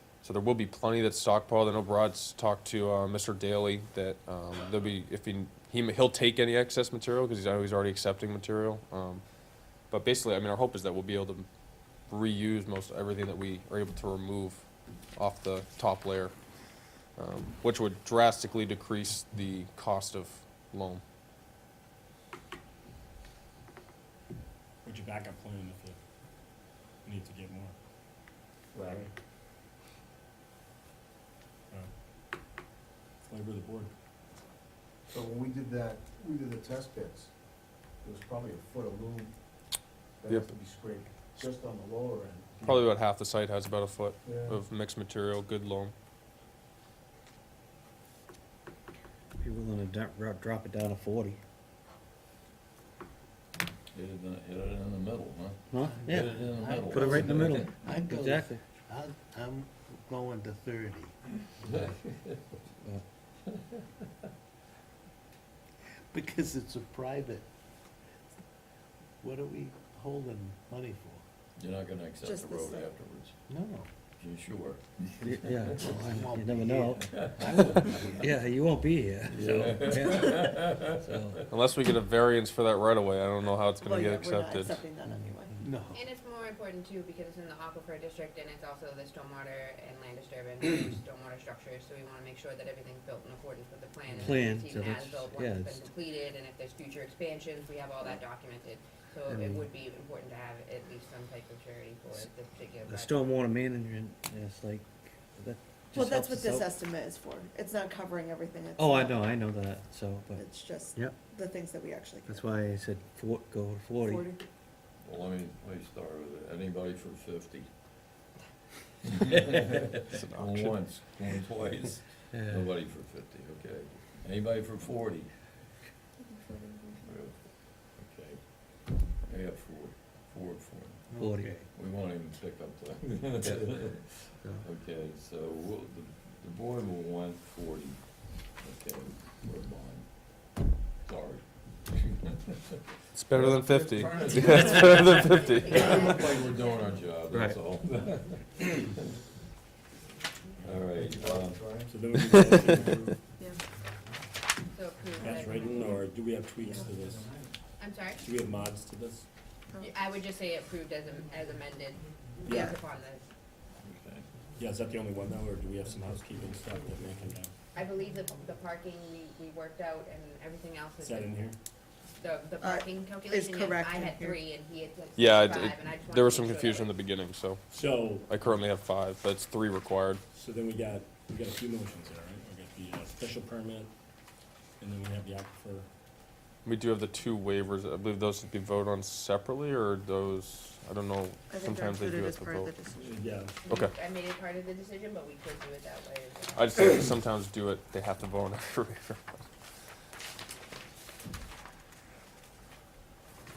So there will be plenty that's stockpiled. I know Brad's talked to, uh, Mr. Daly that, um, there'll be, if he, he, he'll take any excess material, cause he's, I know he's already accepting material. Um, but basically, I mean, our hope is that we'll be able to reuse most everything that we are able to remove off the top layer, um, which would drastically decrease the cost of loam. What's your backup plan if you need to get more? Larry? uh, Flavor of the board. So when we did that, we did the test pits, there was probably a foot of loom that has Yep. to be scraped, just on the lower end. Probably uh, about half the site has about a foot Yeah, of mixed material, good loam. Be willing to drop, drop, drop it down to forty. Hit it in, hit it in the middle, huh? Huh? Hit Yeah, it in the middle. put it right in the middle. I'd go, Exactly. I'd- I'm going to thirty. Because it's a private, what are we holding money for? You're not gonna accept the Just the road site. afterwards, No, you sure? Y- Yeah, I you won't never be know. I wouldn't be here. Yeah, you won't be here, so. yeah. So, Unless we get a variance for that right away, I don't know how it's Well, gonna get yeah, We're not accepted. accepting Mm-hmm. that anyway. No, And it's more important too because it's in the aquifer district and it's also the stormwater and land disturbance, and stormwater structures, so we wanna make sure that everything's built in accordance with the plan. and that Plan, it's so even that's- as-built yeah, Once it's- it's been completed, and if there's future expansions, we have all that documented. So it Mm. would be important to have at least some type of surety for this particular the project. stormwater management, it's like, that Well, just that's helps what us this out. estimate is for. It's not covering everything. It's- Oh, I know, I know that, so, but, It's just Yep. the things that we actually. that's can- why I said four, go to forty. Well, let me, let me start with it, anybody for fifty? It's an Going auction. once, going twice, Yeah. nobody for fifty, okay, anybody for forty? Okay, I got four, four for him, Forty. okay. we won't even pick up that. So, Okay, so we'll, the, the board will want forty, okay, we're bond, sorry. It's better than fifty. Turn It's it- better than fifty. Look like we're doing our job, Right. that's all. All right, um, Brian? So there would be a motion to approve Yeah. So approve That's the- right, Mm. or do we have tweaks to this? I'm sorry? Do we have mods to this? Y- I would just say approved as am- as amended, Yeah. based upon the, okay. Yeah, is that the only one though, or do we have some housekeeping stuff that may come down? I believe the, the parking we, we worked out and everything else Is is. that in here? The, the parking calculation, yes, Uh, correct I in had here. three and he had like Yeah, five, it- and I it- just wanted there was to some make sure that confusion in we- the beginning, so So, I currently have five, but it's three required. so then we got, we got a few motions there, right? We got the uh, special permit, and then we have the aquifer. We do have the two waivers. I believe those should be voted on separately, or those, I don't know, I think they're sometimes they do included have as to part of the vote. decision. Yeah, Okay. I made it part of the decision, but we could do it that way as well. I just think sometimes do it, they have to vote on every waiver.